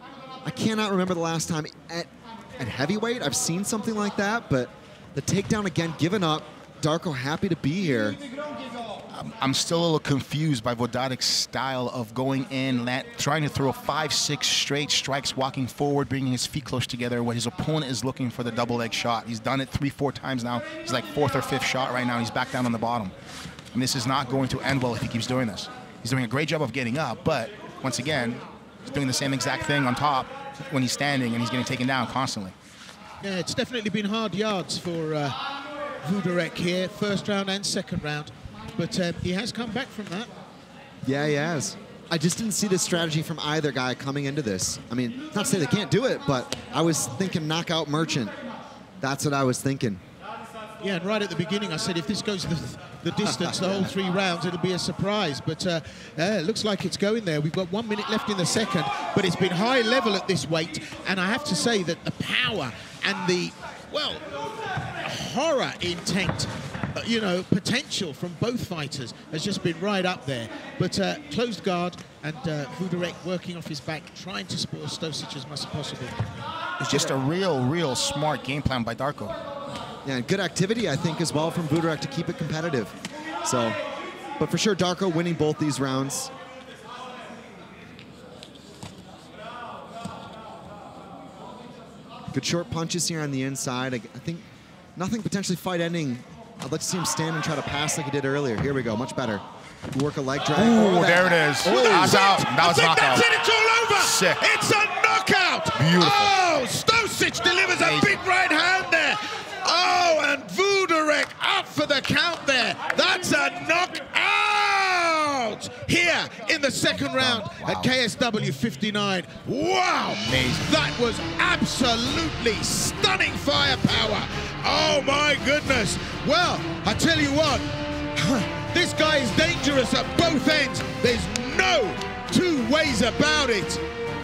I cannot remember the last time at, at heavyweight I've seen something like that, but the takedown again given up. Darko happy to be here. I'm still a little confused by Wlodarek's style of going in, trying to throw five, six straight strikes, walking forward, bringing his feet close together when his opponent is looking for the double leg shot. He's done it three, four times now. He's like fourth or fifth shot right now. He's back down on the bottom. And this is not going to end well if he keeps doing this. He's doing a great job of getting up, but once again, he's doing the same exact thing on top when he's standing and he's getting taken down constantly. Yeah, it's definitely been hard yards for uh, here, first round and second round. But uh, he has come back from that. Yeah, he has. I just didn't see the strategy from either guy coming into this. I mean, not to say they can't do it, but I was thinking knockout merchant. That's what I was thinking. Yeah, and right at the beginning, I said if this goes the, the distance, the whole three rounds, it'll be a surprise. But uh, uh, it looks like it's going there. We've got one minute left in the second, but it's been high level at this weight. And I have to say that the power and the, well, horror intent you know, potential from both fighters has just been right up there. But uh, closed guard and uh, Wlodarek working off his back, trying to spoil Stosic as much as possible. It's just a real, real smart game plan by Darko. Yeah, and good activity, I think, as well from Wlodarek to keep it competitive. So, but for sure, Darko winning both these rounds. Good short punches here on the inside. I, I think nothing potentially fight-ending I'd like to see him stand and try to pass like he did earlier. Here we go, much better. Work a leg drag. Ooh, oh, there it is. Oh, that's out. That was I think knockout. that's it. It's all over. Sick. It's a knockout. Beautiful. Oh, Stosic delivers a big right hand there. Oh, and Wlodarek out for the count there. That's a knockout. here in the second round oh, at KSW 59. Wow! Amazing. That was absolutely stunning firepower. Oh my goodness. Well, I tell you what, this guy is dangerous at both ends. There's no two ways about it.